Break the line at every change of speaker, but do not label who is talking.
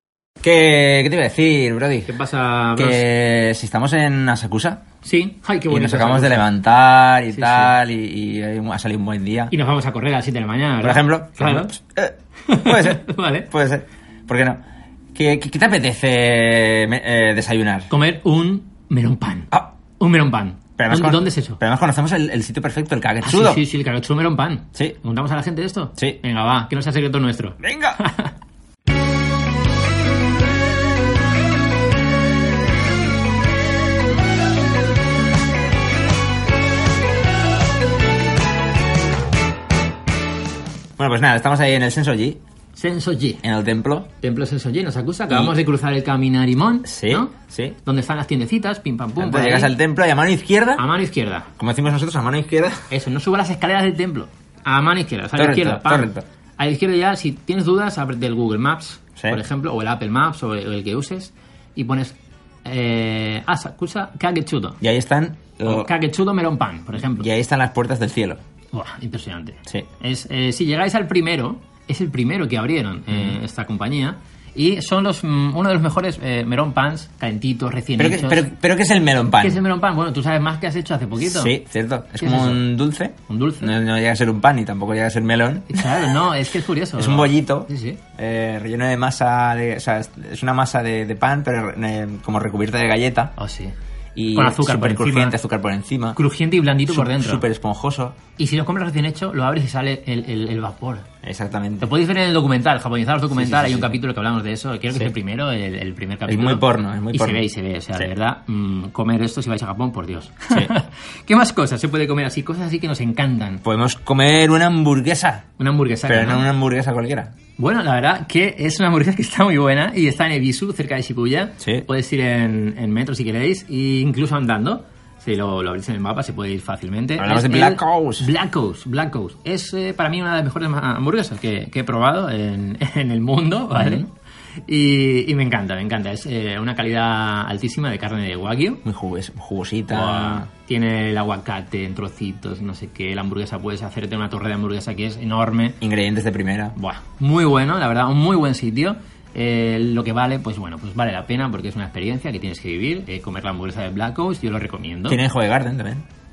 ¿Qué, ¿Qué te iba a decir, Brody?
¿Qué pasa, Bros?
Que si estamos en Asakusa
Sí, ay, qué
y
bonito.
nos acabamos
esa
de
cosa.
levantar y
Sí,
tal, y, y ha salido un buen día.
Y nos vamos a correr a las 7 de la mañana,
Por
¿verdad?
ejemplo,
Claro.
eh, puede ser.
Vale.
Puede ser. ¿Por qué no? ¿Qué, qué- qué te apetece me- eh, desayunar?
Comer un melón pan.
Ah,
Un melón pan.
pero además
¿Dónde,
cono-
dónde es eso?
Pero además conocemos el, el sitio perfecto, el
Ah,
caguetsudo.
sí, sí, sí, el carochudo melón pan.
Sí.
¿Contamos a la gente de esto?
Sí.
Venga, va, que no sea secreto nuestro.
¡Venga! Bueno, pues nada, estamos ahí en el Sensoji,
Sensoji.
en el templo.
Templo Sensoji nos acusa. Acabamos de cruzar el Caminarimón.
Sí,
¿no?
sí.
Donde están las tiendecitas, pim pam pum. por
Entonces llegas
ahí.
al templo y a mano izquierda,
A mano izquierda.
como decimos nosotros, a mano izquierda,
Eso, no suba las escaleras del templo. A mano izquierda, o sea, a la
Correcto,
izquierda. pam.
correcto.
A la izquierda ya, si tienes dudas, abre el Google Maps,
Sí.
por ejemplo, o el Apple Maps, o el, o el que uses, y pones eh, Asakusa Kagechudo.
y ahí están,
O Kagechudo Melon Pan, por ejemplo.
y ahí están las puertas del cielo.
Buah, impresionante.
Sí.
Es, eh, si llegáis al primero, es el primero que abrieron eh, esta compañía. Y son los mm, uno de los mejores eh, melon pans, calentitos, recién
Pero, que,
hechos.
pero, pero ¿qué es el melón pan?
¿Qué es el melon pan? Bueno, tú sabes más que has hecho hace poquito.
Sí, cierto. Es
¿Qué
como
es eso?
un dulce.
Un dulce.
No, no llega a ser un pan y tampoco llega a ser melón.
Claro, no, es que es curioso.
Es
¿no?
un bollito
Sí, sí.
eh, relleno de masa, de, o sea, es- es una masa de, de pan, pero eh, como recubierta de galleta.
Ah, sí.
Y
Con azúcar por
súper
encima.
crujiente, azúcar por encima.
Crujiente y blandito por dentro.
Súper esponjoso.
Y si lo compras recién hecho, lo abres y sale el, el- el vapor.
Exactamente.
Lo podéis ver en el documental, japonizados documental,
Sí, sí, sí,
hay un
sí.
capítulo que hablamos de eso, creo que
Sí.
es el primero, el, el primer capítulo.
muy porno, es muy
y
porno.
se ve, y se ve, o sea,
Sí.
de verdad, mm, comer esto si vais a Japón, por Dios.
Sí.
¿Qué más cosas se puede comer así? Cosas así que nos encantan.
Podemos comer una hamburguesa,
Una hamburguesa.
pero
¿no?
no una hamburguesa cualquiera.
Bueno, la verdad que es una hamburguesa que está muy buena y está en Ebisu, cerca de Shibuya.
Sí.
Puedes ir en, en metro si queréis, e incluso andando. Si lo, lo abrís en el mapa, se puede ir fácilmente.
Hablamos
Es
de Black House.
Black House, Black House. Es eh, para mí una de las mejores ma- hamburguesas que, que he probado en, en el mundo, ¿vale? y, y me encanta, me encanta. Es eh, una calidad altísima de carne de wagyu.
Muy jugos-
Buah,
jugosita.
Tiene el aguacate en trocitos, no sé qué. La hamburguesa puedes hacerte una torre de hamburguesa que es enorme.
Ingredientes de primera.
Buah, muy bueno, la verdad, un muy buen sitio. Eh, lo que vale, pues bueno, pues vale la pena porque es una experiencia que tienes que vivir. Eh, comer la hamburguesa de Black Ops, yo lo recomiendo.
Tiene Joe Garden también.